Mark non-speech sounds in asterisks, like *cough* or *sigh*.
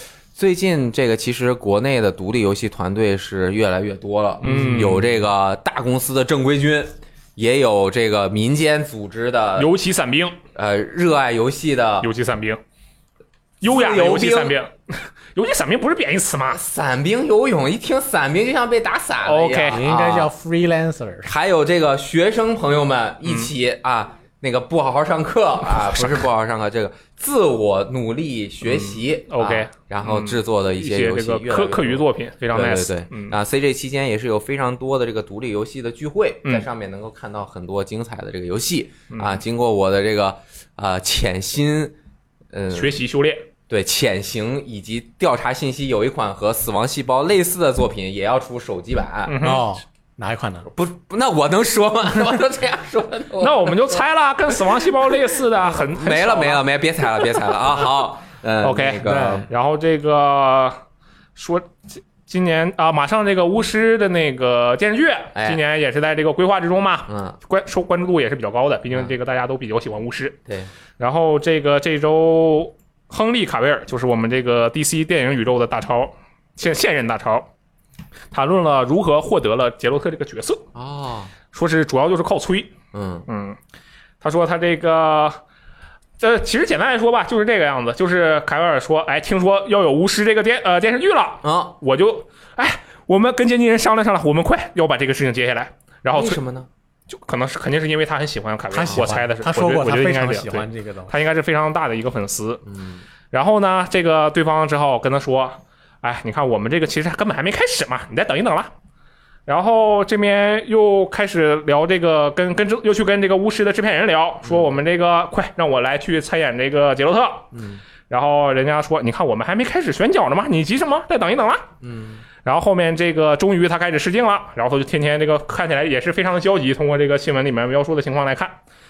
最近这个其实国内的独立游戏团队是越来越多了，嗯有这个大公司的正规军，也有这个民间组织的，尤其散兵，呃，热爱游戏的尤其散兵，优雅的自由尤其兵散兵， *laughs* 尤其散兵不是贬义词吗？伞兵游泳，一听伞兵就像被打散了一样 OK 你应该叫 *laughs* 啊 *laughs* freelancer。还有这个学生朋友们一起嗯啊，那个不好好上课啊，不是不好好上课，这个自我努力学习、嗯 OK 啊然后嗯制作的一一些游这戏，个越来越课课余作品非常对 nice，对对，嗯啊，CJ 期间也是有非常多的这个独立游戏的聚会，嗯在上面能够看到很多精彩的这个游戏啊。经过我的这个啊潜心，嗯，学习修炼，对潜行以及调查信息，有一款和《死亡细胞》类似的作品也要出手机嗯版。哦，哪一款呢？不，不那我能说吗？ *laughs* 我都这样说， *laughs* 那我们就猜了，跟死亡细胞类似的，很很没了少没了没了，别猜了别猜了啊！好，嗯 *laughs* OK，那个然后这个说今今年啊，马上这个巫师的那个电视剧，哎今年也是在这个规划之中嘛，嗯关受关注度也是比较高的，毕竟嗯这个大家都比较喜欢巫师。对，然后这个这周亨利·卡维尔就是我们这个 DC 电影宇宙的大超，现现任大超，谈论了如何获得了杰洛特这个角色，哦，说是主要就是靠催，嗯嗯，他说他这个，呃，其实简单来说吧，就是这个样子，就是凯维尔说，哎，听说要有巫师这个电呃电视剧了，啊，我就，哎，我们跟经纪人商量商量，我们快要把这个事情接下来。然后为崔什么呢？就可能是肯定是因为他很喜欢凯维尔他，喜我欢，猜的是，他说过我他觉得我觉得非应该常是这喜样，对欢这个东西。他应该是非常大的一个粉丝。嗯然后呢，这个对方之后跟他说：“哎，你看我们这个其实根本还没开始嘛，你再等一等啦。”然后这边又开始聊这个，跟跟制又去跟这个巫师的制片人聊，说我们这个快让我来去参演这个杰洛特。嗯然后人家说：“你看我们还没开始选角呢嘛，你急什么？再等一等啦。”嗯，然后后面这个终于他开始试镜了，然后他就天天这个看起来也是非常的焦急。通过这个新闻里面描述的情况来看，